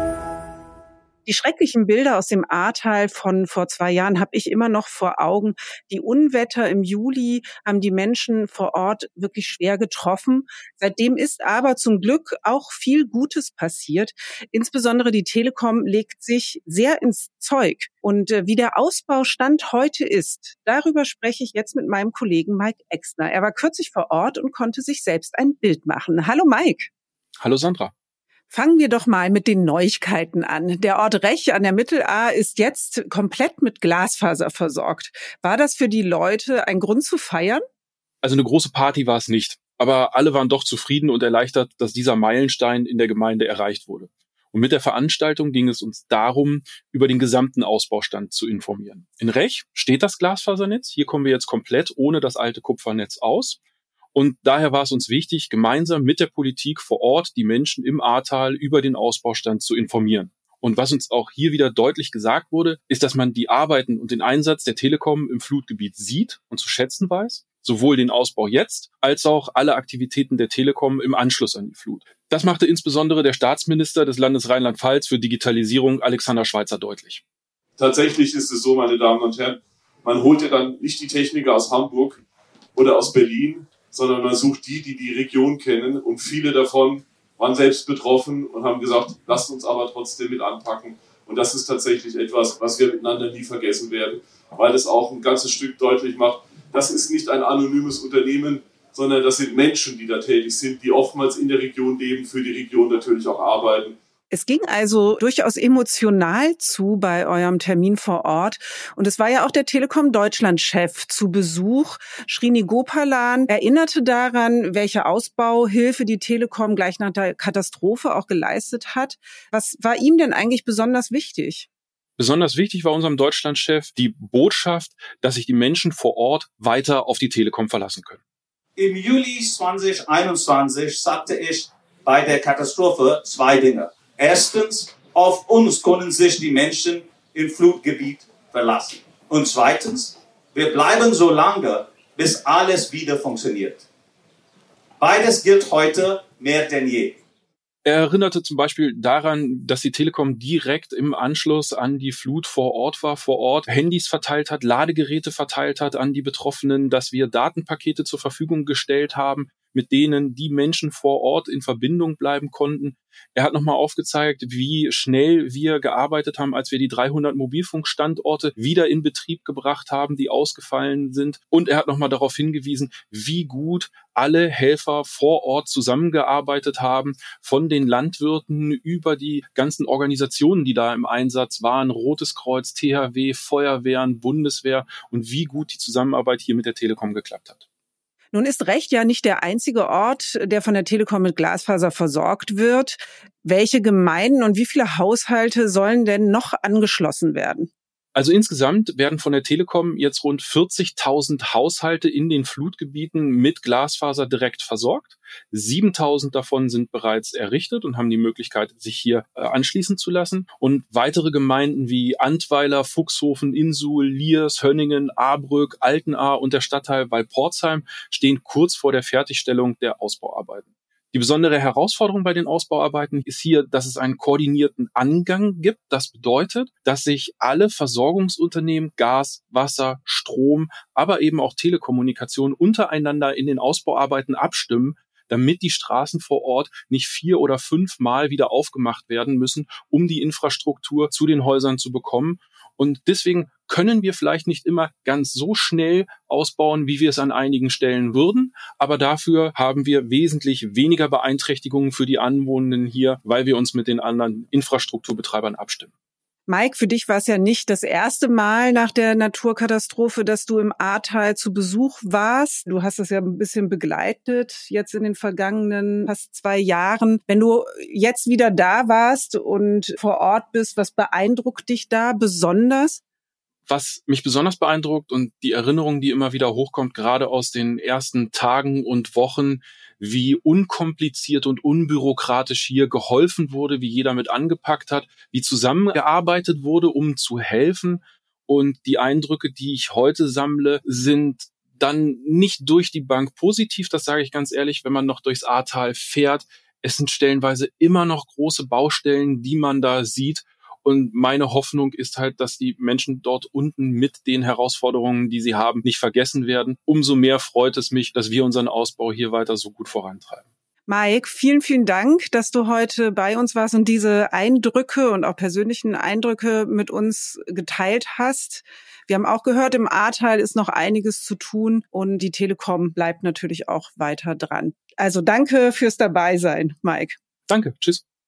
Die schrecklichen Bilder aus dem Ahrtal von vor zwei Jahren habe ich immer noch vor Augen. Die Unwetter im Juli haben die Menschen vor Ort wirklich schwer getroffen. Seitdem ist aber zum Glück auch viel Gutes passiert. Insbesondere die Telekom legt sich sehr ins Zeug. Und äh, wie der Ausbaustand heute ist, darüber spreche ich jetzt mit meinem Kollegen Mike Exner. Er war kürzlich vor Ort und konnte sich selbst ein Bild machen. Hallo Mike. Hallo Sandra. Fangen wir doch mal mit den Neuigkeiten an. Der Ort Rech an der Mittelaar ist jetzt komplett mit Glasfaser versorgt. War das für die Leute ein Grund zu feiern? Also eine große Party war es nicht. Aber alle waren doch zufrieden und erleichtert, dass dieser Meilenstein in der Gemeinde erreicht wurde. Und mit der Veranstaltung ging es uns darum, über den gesamten Ausbaustand zu informieren. In Rech steht das Glasfasernetz. Hier kommen wir jetzt komplett ohne das alte Kupfernetz aus. Und daher war es uns wichtig, gemeinsam mit der Politik vor Ort die Menschen im Ahrtal über den Ausbaustand zu informieren. Und was uns auch hier wieder deutlich gesagt wurde, ist, dass man die Arbeiten und den Einsatz der Telekom im Flutgebiet sieht und zu schätzen weiß, sowohl den Ausbau jetzt als auch alle Aktivitäten der Telekom im Anschluss an die Flut. Das machte insbesondere der Staatsminister des Landes Rheinland-Pfalz für Digitalisierung Alexander Schweitzer deutlich. Tatsächlich ist es so, meine Damen und Herren, man holt ja dann nicht die Techniker aus Hamburg oder aus Berlin, sondern man sucht die, die die Region kennen und viele davon waren selbst betroffen und haben gesagt, lasst uns aber trotzdem mit anpacken. Und das ist tatsächlich etwas, was wir miteinander nie vergessen werden, weil es auch ein ganzes Stück deutlich macht, das ist nicht ein anonymes Unternehmen, sondern das sind Menschen, die da tätig sind, die oftmals in der Region leben, für die Region natürlich auch arbeiten. Es ging also durchaus emotional zu bei eurem Termin vor Ort. Und es war ja auch der Telekom Deutschland-Chef zu Besuch. Srini Gopalan erinnerte daran, welche Ausbauhilfe die Telekom gleich nach der Katastrophe auch geleistet hat. Was war ihm denn eigentlich besonders wichtig? Besonders wichtig war unserem Deutschlandchef die Botschaft, dass sich die Menschen vor Ort weiter auf die Telekom verlassen können. Im Juli 2021 sagte ich bei der Katastrophe zwei Dinge. Erstens, auf uns können sich die Menschen im Flutgebiet verlassen. Und zweitens, wir bleiben so lange, bis alles wieder funktioniert. Beides gilt heute mehr denn je. Er erinnerte zum Beispiel daran, dass die Telekom direkt im Anschluss an die Flut vor Ort war, vor Ort Handys verteilt hat, Ladegeräte verteilt hat an die Betroffenen, dass wir Datenpakete zur Verfügung gestellt haben, mit denen die Menschen vor Ort in Verbindung bleiben konnten. Er hat nochmal aufgezeigt, wie schnell wir gearbeitet haben, als wir die 300 Mobilfunkstandorte wieder in Betrieb gebracht haben, die ausgefallen sind. Und er hat nochmal darauf hingewiesen, wie gut alle Helfer vor Ort zusammengearbeitet haben, von den Landwirten über die ganzen Organisationen, die da im Einsatz waren, Rotes Kreuz, THW, Feuerwehren, Bundeswehr und wie gut die Zusammenarbeit hier mit der Telekom geklappt hat. Nun ist Recht ja nicht der einzige Ort, der von der Telekom mit Glasfaser versorgt wird. Welche Gemeinden und wie viele Haushalte sollen denn noch angeschlossen werden? Also insgesamt werden von der Telekom jetzt rund 40.000 Haushalte in den Flutgebieten mit Glasfaser direkt versorgt. 7.000 davon sind bereits errichtet und haben die Möglichkeit, sich hier äh, anschließen zu lassen. Und weitere Gemeinden wie Antweiler, Fuchshofen, Insul, Liers, Hönningen, Ahrbrück, Altenahr und der Stadtteil Walporzheim stehen kurz vor der Fertigstellung der Ausbauarbeiten. Die besondere Herausforderung bei den Ausbauarbeiten ist hier, dass es einen koordinierten Angang gibt. Das bedeutet, dass sich alle Versorgungsunternehmen Gas, Wasser, Strom, aber eben auch Telekommunikation untereinander in den Ausbauarbeiten abstimmen, damit die Straßen vor Ort nicht vier oder fünfmal wieder aufgemacht werden müssen, um die Infrastruktur zu den Häusern zu bekommen. Und deswegen können wir vielleicht nicht immer ganz so schnell ausbauen, wie wir es an einigen Stellen würden. Aber dafür haben wir wesentlich weniger Beeinträchtigungen für die Anwohnenden hier, weil wir uns mit den anderen Infrastrukturbetreibern abstimmen. Mike, für dich war es ja nicht das erste Mal nach der Naturkatastrophe, dass du im Ahrtal zu Besuch warst. Du hast das ja ein bisschen begleitet jetzt in den vergangenen fast zwei Jahren. Wenn du jetzt wieder da warst und vor Ort bist, was beeindruckt dich da besonders? Was mich besonders beeindruckt und die Erinnerung, die immer wieder hochkommt, gerade aus den ersten Tagen und Wochen, wie unkompliziert und unbürokratisch hier geholfen wurde, wie jeder mit angepackt hat, wie zusammengearbeitet wurde, um zu helfen. Und die Eindrücke, die ich heute sammle, sind dann nicht durch die Bank positiv, das sage ich ganz ehrlich, wenn man noch durchs Ahrtal fährt. Es sind stellenweise immer noch große Baustellen, die man da sieht. Und meine Hoffnung ist halt, dass die Menschen dort unten mit den Herausforderungen, die sie haben, nicht vergessen werden. Umso mehr freut es mich, dass wir unseren Ausbau hier weiter so gut vorantreiben. Mike, vielen, vielen Dank, dass du heute bei uns warst und diese Eindrücke und auch persönlichen Eindrücke mit uns geteilt hast. Wir haben auch gehört, im Ahrtal ist noch einiges zu tun und die Telekom bleibt natürlich auch weiter dran. Also danke fürs Dabeisein, Mike. Danke. Tschüss.